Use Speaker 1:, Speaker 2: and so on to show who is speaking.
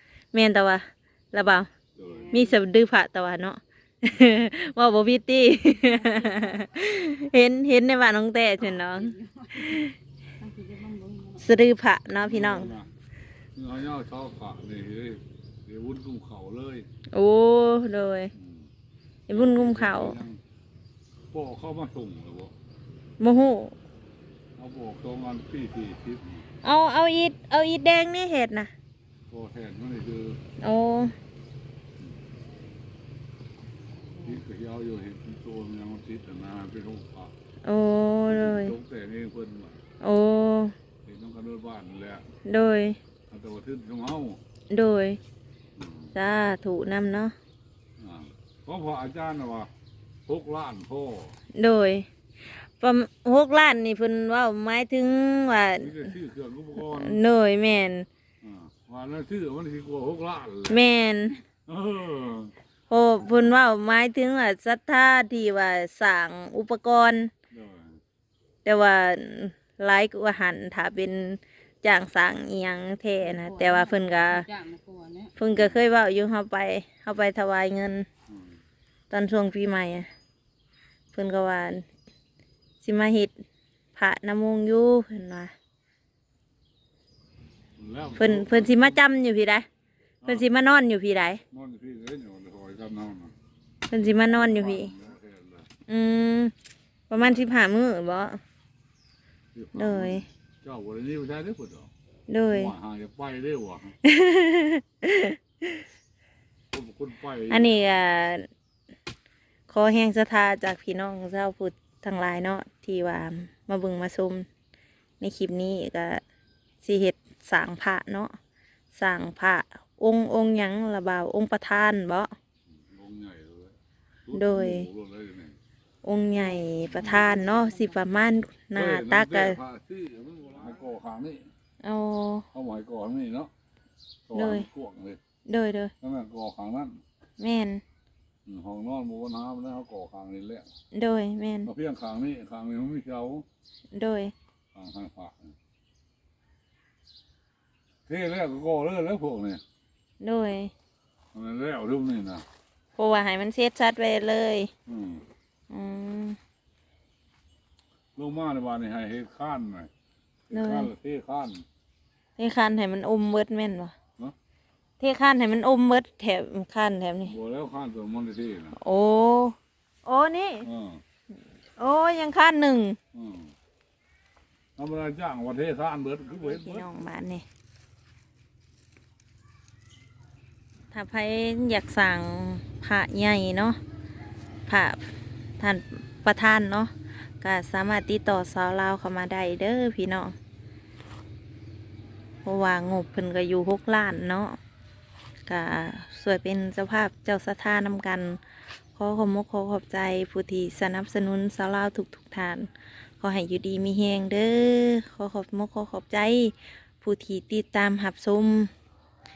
Speaker 1: แม่นต่ว่าระเบามีสะดือผ้าต่ว่าเนาะ ว่าบพิตตี้เห็นเห็นในบ้านน้องแต่เช่นน้องสะดือผ้าเนาะพี่น้อง
Speaker 2: เอาเนาะชอบฝากนี่เฮ้ยเดี๋ยววุ้นกุ้งเขาเลย
Speaker 1: โอ้โดยไอ้บุญกุมเขา
Speaker 2: พ่อเข้ามาส่งหรือบ่า
Speaker 1: โมโห
Speaker 2: เอาบอกตรงงานปีสี่ทิศ
Speaker 1: เอาเอาอีดเอาอีดแดงนี่เห็ดนะ
Speaker 2: พ่อแทนมันนี่คือ
Speaker 1: โอ้
Speaker 2: ทิศก็ยาวอยู่เห็นตัวมันยังทิศแต่นาเป็นโรคปาก
Speaker 1: โอ้โดย
Speaker 2: ตรงแต่เองเพิ่นว่า
Speaker 1: โอ้
Speaker 2: เห็นต้องการเดินบ้านนั่นแหละ
Speaker 1: โดย
Speaker 2: เอาแต่ว่าทึ่นของเฮา
Speaker 1: โดย
Speaker 2: อืม
Speaker 1: สาธุนำเนาะ
Speaker 2: อ่าเพราะพออาจารย์น่ะว่าพกล้านพ่อ
Speaker 1: โดยประมาณหกล้านนี่เพิ่นเว่าหมายถึงว่า
Speaker 2: มีแต่ชื่อเครื่องอุปกรณ์
Speaker 1: โดยแม่น
Speaker 2: อ่าว่าแล้วชื่อมันสิกว่าหกล้านเลย
Speaker 1: แม่น
Speaker 2: เออ
Speaker 1: โอ้เพิ่นเว่าหมายถึงว่าศรัทธาที่ว่าสร้างอุปกรณ์
Speaker 2: เด้อ
Speaker 1: แต่ว่าหลายกว่าหันถ้าเป็นจ้างสร้างอีหยังแท้นะแต่ว่าเพิ่นก็
Speaker 3: จ้างมาก่อนเนี่ย
Speaker 1: เพิ่นก็เคยเว้าอยู่เฮาไปเฮาไปถวายเงิน
Speaker 2: อืม
Speaker 1: ตอนช่วงปีใหม่อะเพิ่นก็ว่าสิมาเฮ็ดพระนำมงอยู่เพิ่นว่า
Speaker 2: แล้ว
Speaker 1: เพิ่นเพิ่นสิมาจำอยู่พี่ใดเพิ่นสิมานอนอยู่พี่ใด
Speaker 2: นอนอยู่พี่เลยอยู่คอย กันนอนน่ะ
Speaker 1: เพิ่นสิมานอนอยู่พี่ อืมประมาณ15มื้อบ่เลย
Speaker 2: เจ้าวันนี้ไม่ได้ได้อพุ่นดอก
Speaker 1: เลย
Speaker 2: ว่าหาจะไปได้อวะคนคนไป
Speaker 1: อันนี้ก็ขอแห่งศรัทธาจากพี่น้องชาวพุทธทั้งหลายเนาะที่ว่ามาเบิ่งมาชมในคลิปนี้ก็สิเฮ็ดสร้างพระเนาะสร้างพระองค์องค์หยังละบ่าวองค์ประธานบ่
Speaker 2: ลงใหญ่เลย
Speaker 1: โดย
Speaker 2: โอ้โหเลยนี่
Speaker 1: องค์ใหญ่ประธานเนาะสิประมาณหน้าตากะ
Speaker 2: เฮ้ยน้ำแดงพาซื้อมันโบราณก่อขางนี่
Speaker 1: เอา
Speaker 2: เขาหมายก่อขางนี่เนาะก่อ
Speaker 1: โดย
Speaker 2: กวางเลย
Speaker 1: โดยโดย
Speaker 2: นั่นแหละก่อขางนั้น
Speaker 1: แม่น
Speaker 2: อืมห้องนอนบัวน้ำแล้วเขาก่อขางนี่แหละ
Speaker 1: โดยแม่น
Speaker 2: มาเพียงขางนี่ขางนี่มันไม่เช้า
Speaker 1: โดย
Speaker 2: ขางข้างฝาเท่แล้วก็ก่อเลยแล้วพวกเนี่ย
Speaker 1: โดย
Speaker 2: มันแล้วรูปนี่นะ
Speaker 1: เพราะว่าให้มันเช็ดชัดไว้เลย
Speaker 2: อืม
Speaker 1: อืม
Speaker 2: ลงมาในบ้านนี่ให้เฮ็ดข้านหน่อยเฮ็ดข้านหรือเท่ข้าน
Speaker 1: เทคานให้มันอมเบิดแม่นบ่
Speaker 2: เนาะ
Speaker 1: เทคานให้มันอมเบิดแถบคานแถบนี้
Speaker 2: บัวแล้วข้านตัวมันได้เท่นะ
Speaker 1: โอ้ โอ้นี่
Speaker 2: อืม
Speaker 1: โอ้ยังคานหนึ่ง
Speaker 2: อืมธรรมดาจ้างวันเท่ข้านเบิดคือเบิด
Speaker 1: พี่
Speaker 2: เบิด
Speaker 1: น้องบ้านนี่ ถ้าใครอยากสั่งพระใหญ่เนาะพระท่านประธานเนาะก็สามารถติดต่อสาวลาวเข้ามาได้เด้อพี่น้องเพราะว่างบเพิ่นก็อยู่หกล้านเนาะก็สวยเป็นเจ้าภาพเจ้าสถานำกัน ขอขอบมกขอขอบใจผู้ที่สนับสนุนสาวลาวทุกทุกท่าน ขอให้อยู่ดีมีแหงเด้อขอขอบมกขอขอบใจ ผู้ที่ติดตามหับชม